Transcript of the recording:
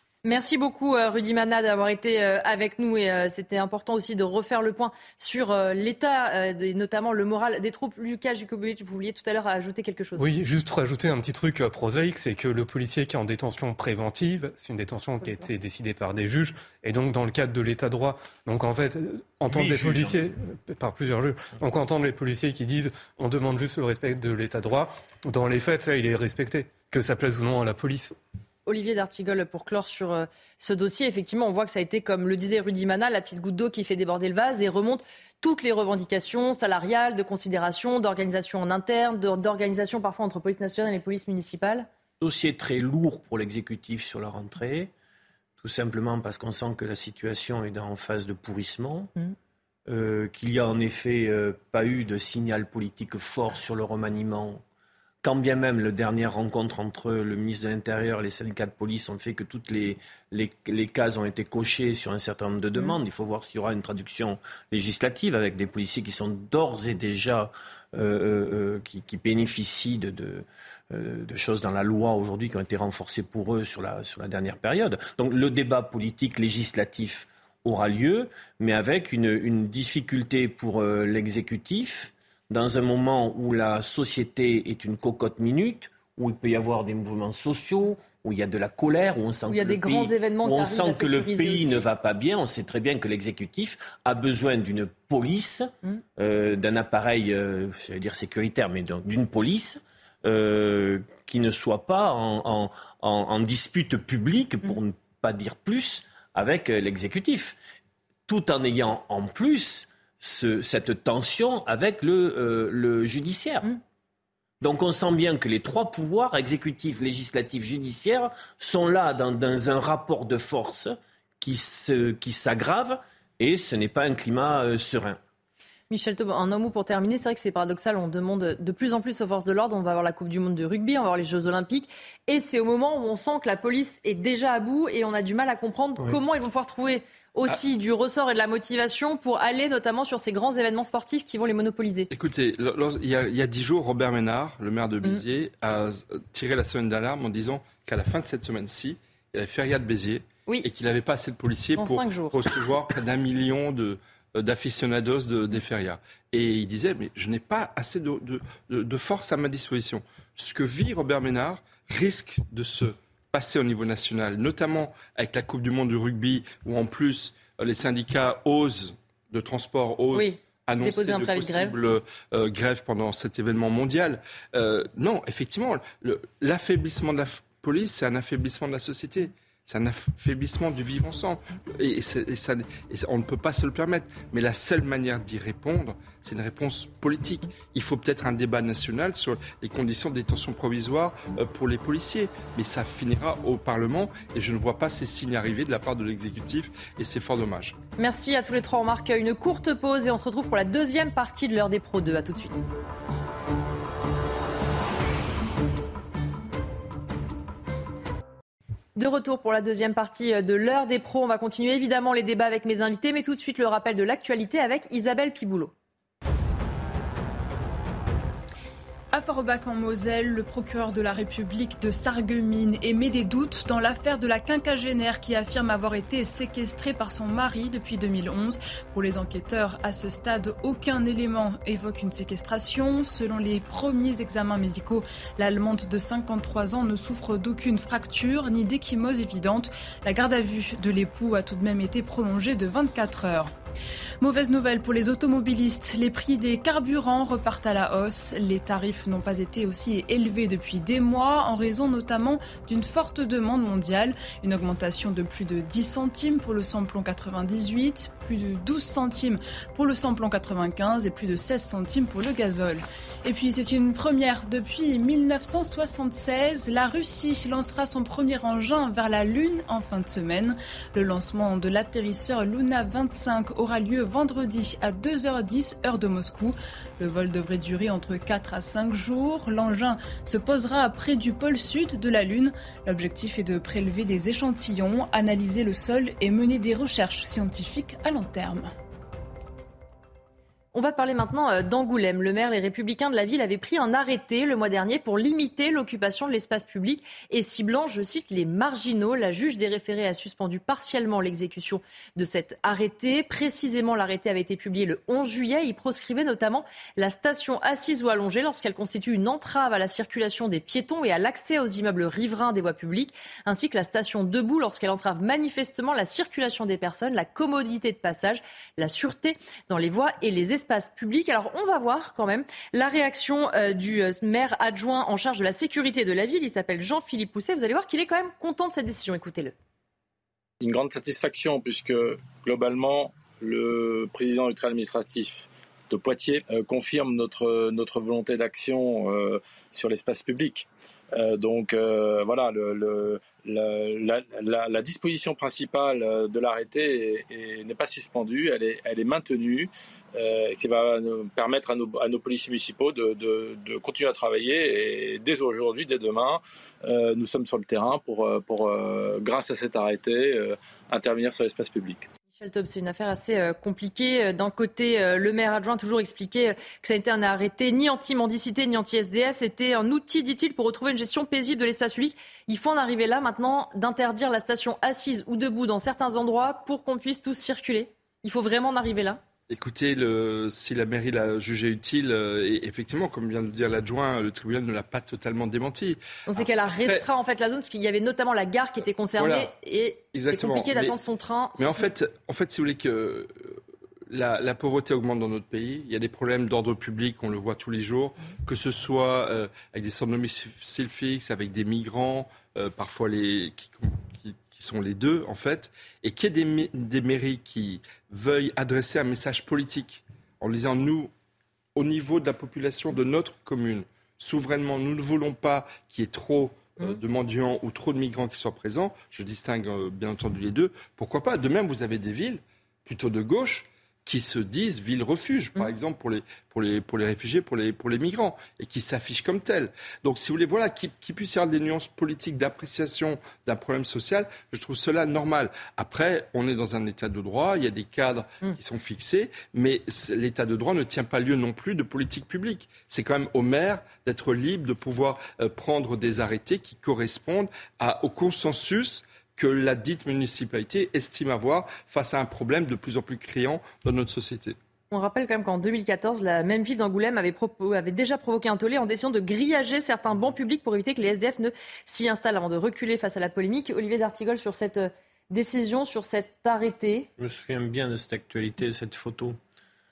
Merci beaucoup euh, Rudy Mana d'avoir été euh, avec nous et euh, c'était important aussi de refaire le point sur l'état et notamment le moral des troupes. Lucas Jukovic, vous vouliez tout à l'heure ajouter quelque chose Oui, juste rajouter un petit truc prosaïque, c'est que le policier qui est en détention préventive, c'est une détention qui a été décidée par des juges et donc dans le cadre de l'état droit. Donc en fait, entendre des policiers par plusieurs juges. Donc entendre les policiers qui disent on demande juste le respect de l'état droit, dans les faits, ça, il est respecté, que ça plaise ou non à la police. Olivier D'Artigol, pour clore sur euh, ce dossier, effectivement, on voit que ça a été, comme le disait Rudy Mana, la petite goutte d'eau qui fait déborder le vase et remonte toutes les revendications salariales, de considération, d'organisation en interne, d'organisation parfois entre police nationale et police municipale Dossier très lourd pour l'exécutif sur la rentrée, tout simplement parce qu'on sent que la situation est en phase de pourrissement, mmh. euh, qu'il n'y a en effet euh, pas eu de signal politique fort sur le remaniement quand bien même la dernière rencontre entre le ministre de l'Intérieur et les syndicats de police ont fait que toutes les, les, cases ont été cochées sur un certain nombre de mm. demandes, il faut voir s'il y aura une traduction législative avec des policiers qui sont d'ores et déjà euh, euh, euh, qui, bénéficient de, de, choses dans la loi aujourd'hui qui ont été renforcées pour eux sur la, sur la dernière période. Donc le débat politique législatif aura lieu, mais avec une, une difficulté pour l'exécutif dans un moment où la société est une cocotte minute, où il peut y avoir des mouvements sociaux, où il y a de la colère, où on sent que, le, pays, on sent que le pays ne va pas bien. On sait très bien que l'exécutif a besoin d'une police, hmm. euh, d'un appareil, euh, je vais dire sécuritaire, mais d'une police euh, qui ne soit pas en, dispute publique, pour hmm. ne pas dire plus, avec l'exécutif, tout en ayant en plus cette tension avec le, euh, judiciaire. Mmh. Donc on sent bien que les trois pouvoirs, exécutif, législatif, judiciaire, sont là dans, un rapport de force qui s'aggrave et ce n'est pas un climat euh, serein. Michel Taub, un mot pour terminer. C'est vrai que c'est paradoxal. On demande de plus en plus aux forces de l'ordre. On va avoir la Coupe du Monde de rugby, on va avoir les Jeux Olympiques. Et c'est au moment où on sent que la police est déjà à bout et on a du mal à comprendre comment ils vont pouvoir trouver aussi du ressort et de la motivation pour aller notamment sur ces grands événements sportifs qui vont les monopoliser Écoutez, il y a dix jours, Robert Ménard, le maire de mm. Béziers, a tiré la semaine d'alarme en disant qu'à la fin de cette semaine-ci, il y avait feria de Béziers et qu'il n'avait pas assez de policiers pour recevoir près d'un million de d'aficionados de, des ferias. Et il disait, mais je n'ai pas assez de, de, force à ma disposition. Ce que vit Robert Ménard risque de se passer au niveau national, notamment avec la Coupe du Monde du rugby, où en plus euh, les syndicats osent, de transport osent annoncer de possibles euh, grèves pendant cet événement mondial. Euh, non, effectivement, l'affaiblissement de la police, c'est un affaiblissement de la société. C'est un affaiblissement du vivre ensemble. Et, ça, on ne peut pas se le permettre. Mais la seule manière d'y répondre, c'est une réponse politique. Il faut peut-être un débat national sur les conditions de détention provisoire euh, pour les policiers. Mais ça finira au Parlement et je ne vois pas ces signes arriver de la part de l'exécutif et c'est fort dommage. Merci à tous les trois. On marque une courte pause et on se retrouve pour la deuxième partie de l'heure des Pro 2. À tout de suite. De retour pour la deuxième partie euh, de l'heure des pros. On va continuer évidemment les débats avec mes invités, mais tout de suite le rappel de l'actualité avec Isabelle Piboulot. À Forbach en Moselle, le procureur de la République de Sarreguemines émet des doutes dans l'affaire de la quinquagénaire qui affirme avoir été séquestrée par son mari depuis 2011. Pour les enquêteurs, à ce stade, aucun élément évoque une séquestration. Selon les premiers examens médicaux, l'Allemande de 53 ans ne souffre d'aucune fracture ni d'échymose évidente. La garde à vue de l'époux a tout de même été prolongée de 24 heures. Mauvaise nouvelle pour les automobilistes, les prix des carburants repartent à la hausse. Les tarifs n'ont pas été aussi élevés depuis des mois en raison notamment d'une forte demande mondiale. Une augmentation de plus de 10 centimes pour le samplon 98, plus de 12 centimes pour le samplon 95 et plus de 16 centimes pour le gazole. Et puis c'est une première depuis 1976. La Russie lancera son premier engin vers la Lune en fin de semaine. Le lancement de l'atterrisseur Luna 25 aura lieu vendredi à 2h10 heure de Moscou. Le vol devrait durer entre 4 à 5 jours. L'engin se posera près du pôle sud de la Lune. L'objectif est de prélever des échantillons, analyser le sol et mener des recherches scientifiques à long terme. On va parler maintenant euh, d'Angoulême. Le maire, les républicains de la ville avaient pris un arrêté le mois dernier pour limiter l'occupation de l'espace public et ciblant, je cite, les marginaux. La juge des référés a suspendu partiellement l'exécution de cet arrêté. Précisément, l'arrêté avait été publié le 11 juillet. Il proscrivait notamment la station assise ou allongée lorsqu'elle constitue une entrave à la circulation des piétons et à l'accès aux immeubles riverains des voies publiques, ainsi que la station debout lorsqu'elle entrave manifestement la circulation des personnes, la commodité de passage, la sûreté dans les voies et les espaces l'espace public. Alors on va voir quand même la réaction du maire adjoint en charge de la sécurité de la ville. Il s'appelle Jean-Philippe Pousset. Vous allez voir qu'il est quand même content de cette décision. Écoutez-le. Une grande satisfaction puisque globalement, le président du administratif de Poitiers euh, confirme notre, notre volonté d'action euh, sur l'espace public. Euh, donc voilà, le, la, disposition principale de l'arrêté n'est pas suspendue, elle est, elle est maintenue, qui va permettre à nos, policiers municipaux de, continuer à travailler. Et dès aujourd'hui, dès demain, nous sommes sur le terrain pour grâce à cet arrêté, intervenir sur l'espace public c'est une affaire assez euh, compliquée. Euh, d'un côté, euh, le maire adjoint a toujours expliqué que ça été un arrêté ni anti-mendicité ni anti-SDF. C'était un outil, dit-il, pour retrouver une gestion paisible de l'espace public. Il faut en arriver là maintenant d'interdire la station assise ou debout dans certains endroits pour qu'on puisse tous circuler. Il faut vraiment en arriver là Écoutez, le, si la mairie l'a jugé utile, euh, et effectivement, comme vient de dire l'adjoint, le tribunal ne l'a pas totalement démenti. On sait qu'elle a restreint en fait la zone, parce qu'il y avait notamment la gare qui était concernée, et c'est compliqué d'attendre son train. Mais en fait, en fait, si vous voulez que euh, la, pauvreté augmente dans notre pays. Il y a des problèmes d'ordre public, on le voit tous les jours, que ce soit euh, avec des centres de domicile fixe, avec des migrants, parfois les, qui, sont les deux, en fait, et qu'il y ait des, mairies qui veuillent adresser un message politique en disant nous, au niveau de la population de notre commune, souverainement, nous ne voulons pas qu'il y ait trop euh, mmh. de mendiants ou trop de migrants qui soient présents. Je distingue euh, bien entendu les deux. Pourquoi pas? De même, vous avez des villes plutôt de gauche qui se disent ville-refuge, par mm. exemple, pour les, pour, les, pour les réfugiés, pour les, pour les migrants, et qui s'affichent comme tels. Donc, si vous voulez, voilà, qu'il qui puisse y avoir des nuances politiques d'appréciation d'un problème social, je trouve cela normal. Après, on est dans un état de droit, il y a des cadres mm. qui sont fixés, mais l'état de droit ne tient pas lieu non plus de politique publique. C'est quand même au maire d'être libre de pouvoir euh, prendre des arrêtés qui correspondent à, au consensus que la dite municipalité estime avoir face à un problème de plus en plus criant dans notre société. On rappelle quand même qu'en 2014, la même ville d'Angoulême avait, avait, déjà provoqué un tollé en décidant de grillager certains bancs publics pour éviter que les SDF ne s'y installent avant de reculer face à la polémique. Olivier D'Artigol, sur cette euh, décision, sur cet arrêté Je me souviens bien de cette actualité, de cette photo.